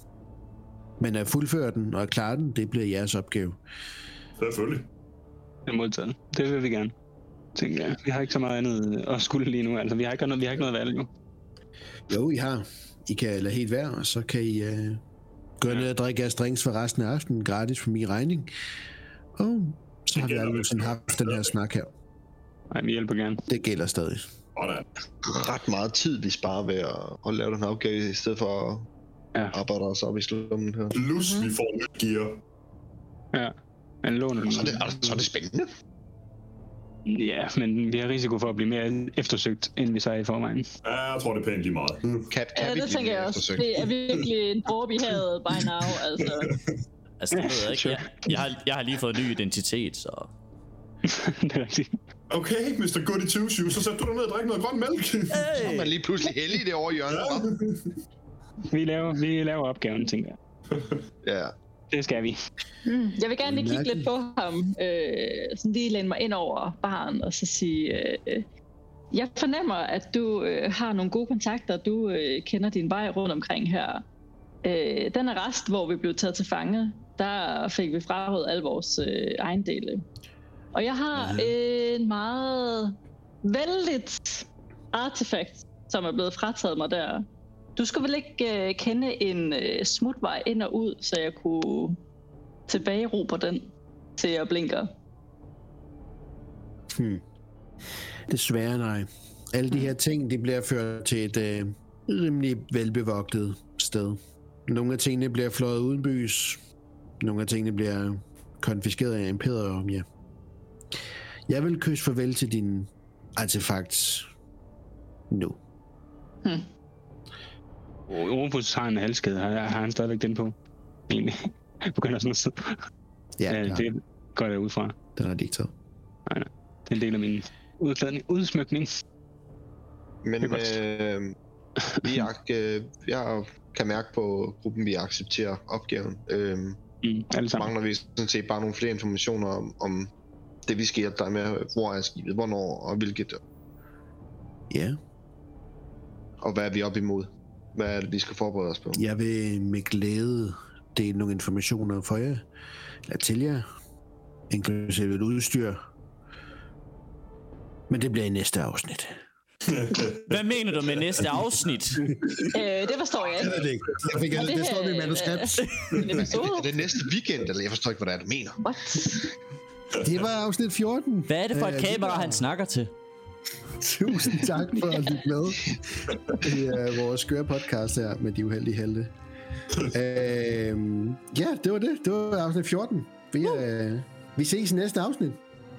Men at fuldføre den og at klare den, det bliver jeres opgave. Selvfølgelig. Det er modtaget. Det vil vi gerne. Tænker jeg. Vi har ikke så meget andet at skulle lige nu. Altså, vi har ikke noget, vi har ikke noget valg nu. Jo, I har. I kan lade helt være, og så kan I øh, gå ned og drikke jeres drinks for resten af aftenen gratis for min regning. Og så har vi aldrig haft den her snak her. Nej, vi hjælper gerne. Det gælder stadig. Sådan. Ret meget tid, vi sparer ved at, at lave den opgave, i stedet for at Ja. arbejde os op i slummen her. Plus, vi får nyt gear. Ja. Men låner Så er det, altså, så er det spændende. Ja, men vi har risiko for at blive mere eftersøgt, end vi så i forvejen. Ja, jeg tror, det er pænt lige meget. Kan, kan Ja, vi det blive tænker jeg også. eftersøgt? Det er virkelig en dråbe i havet by now, altså. Altså, det ved jeg ikke. Jeg, jeg, har, jeg har lige fået ny identitet, så... det er rigtigt. Okay, Mr. Goody Two Shoes, så sætter du dig ned og drikker noget grøn mælk. Så er man lige pludselig heldig det over hjørnet. hva'? Vi laver, vi laver opgaven, tænker jeg. Ja. Det skal vi. Mm. Jeg vil gerne lige kigge lidt på ham. Øh, sådan lige læne mig ind over baren og så sige... Øh, jeg fornemmer, at du øh, har nogle gode kontakter. Du øh, kender din vej rundt omkring her. Øh, den er rest, hvor vi blev taget til fange, der fik vi frarådet alle vores øh, ejendele. Og jeg har en meget vældigt artefakt, som er blevet frataget mig der. Du skulle vel ikke øh, kende en øh, smutvej ind og ud, så jeg kunne tilbage på den, til jeg blinker. Hmm. Desværre nej. Alle de her ting, de bliver ført til et øh, rimelig velbevogtet sted. Nogle af tingene bliver fløjet uden bys. Nogle af tingene bliver konfiskeret af imperium, ja. Jeg vil kysse farvel til din artefakt nu. Og Opus har en halskæde. Har, har han stadigvæk den på? Egentlig. Begynder sådan at sidde. Ja, Ja, det går jeg ud fra. den har de ikke taget. Det er en del af min udklædning. Udsmykning. Men Det er øh, vi, ak- øh, jeg kan mærke på gruppen, vi accepterer opgaven. Øh, Mm, alle sammen. mangler vi sådan set bare nogle flere informationer om, om det, vi skal hjælpe dig med. Hvor er skibet, hvornår og hvilket, Ja, og hvad er vi op imod? Hvad er det, vi skal forberede os på? jeg vil med glæde dele nogle informationer for jer. Eller til jer. Inklusive et udstyr. Men det bliver i næste afsnit. Hvad mener du med næste afsnit? Øh, det forstår jeg ikke. det ikke. Jeg fik, Er det, det står i manuskript. En episode? Er det næste weekend, eller jeg forstår ikke, hvad det er, du mener. What? Det var afsnit 14. Hvad er det for et Øh, kamera, var- han snakker til? Tusind tak for at lytte med i uh, vores skøre podcast her med de uheldige helte. uh, ja, det var det. Det var afsnit 14. Vi, uh, vi ses i næste afsnit.